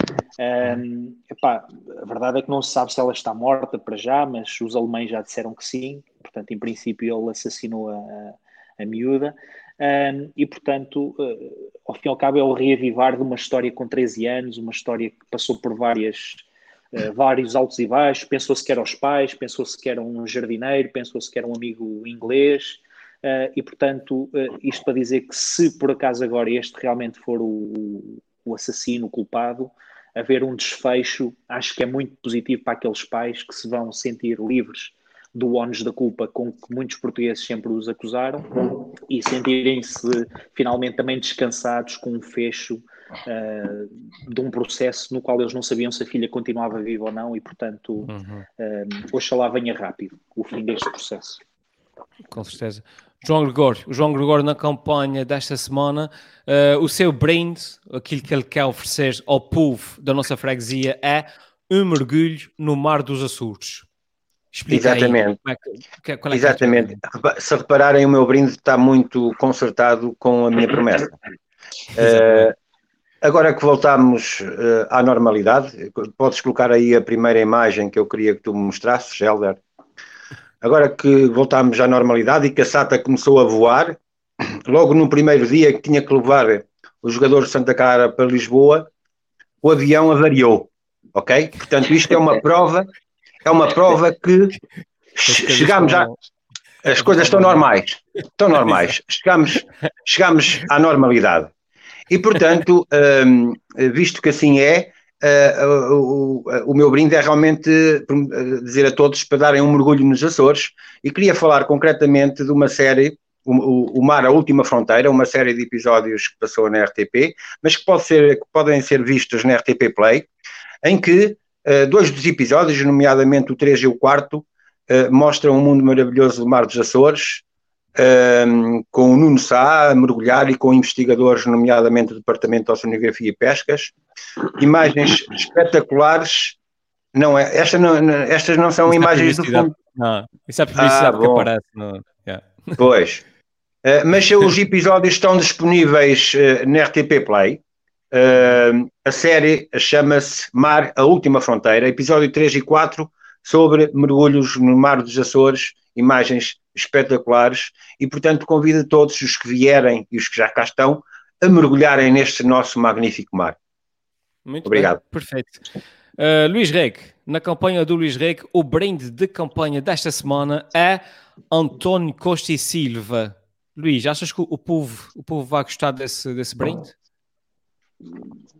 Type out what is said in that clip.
Um, epá, a verdade é que não se sabe se ela está morta para já, mas os alemães já disseram que sim. Portanto, em princípio, ele assassinou a, a, a miúda. Um, e, portanto, uh, ao fim e ao cabo, é o reavivar de uma história com 13 anos, uma história que passou por várias, uh, vários altos e baixos. Pensou-se que era os pais, pensou-se que era um jardineiro, pensou-se que era um amigo inglês. Uh, e, portanto, isto para dizer que se por acaso agora este realmente for o, o assassino, o culpado, haver um desfecho, acho que é muito positivo para aqueles pais que se vão sentir livres do ónus da culpa com que muitos portugueses sempre os acusaram e sentirem-se finalmente também descansados com um fecho uh, de um processo no qual eles não sabiam se a filha continuava viva ou não e, portanto, Uhum. uh, oxalá venha rápido o fim deste processo. Com certeza. João Gregório, o João Gregório na campanha desta semana, uh, o seu brinde, aquilo que ele quer oferecer ao povo da nossa freguesia é um mergulho no Mar dos Açores. Explica aí Exatamente. como é é é Exatamente. Se repararem, o meu brinde está muito concertado com a minha promessa. Uh, agora que voltamos uh, à normalidade, podes colocar aí a primeira imagem que eu queria que tu me mostrasses, Helder. Agora que voltamos à normalidade e que a SATA começou a voar, logo no primeiro dia que tinha que levar o jogador de Santa Clara para Lisboa, o avião avariou, ok? Portanto, isto é uma prova, é uma prova que chegamos a... As coisas estão normais, estão normais. Chegamos, chegamos à normalidade. E, portanto, um, visto que assim é, uh, o, o, meu brinde é realmente dizer a todos para darem um mergulho nos Açores e queria falar concretamente de uma série, o, o, Mar, a Última Fronteira, uma série de episódios que passou na RTP, mas que, pode ser, que podem ser vistos na RTP Play, em que uh, dois dos episódios, nomeadamente o 3 e o 4, uh, mostram um mundo maravilhoso do Mar dos Açores, um, com o Nuno Sá a mergulhar e com investigadores, nomeadamente do Departamento de Oceanografia e Pescas. Imagens espetaculares. Não é, esta não, estas não são isso é imagens do fundo. Não, isso é publicidade ah, que aparece. No... Yeah. Pois. Uh, mas os episódios estão disponíveis uh, na RTP Play. Uh, a série chama-se Mar, a Última Fronteira, episódio 3 e 4, sobre mergulhos no Mar dos Açores, imagens espetaculares, e portanto convido todos os que vierem e os que já cá estão a mergulharem neste nosso magnífico mar. Muito Obrigado. Bem, perfeito. Uh, Luís Reg, na campanha do Luís Reg, o brinde de campanha desta semana é António Costa e Silva. Luís, achas que o povo, o povo vai gostar desse, desse brinde?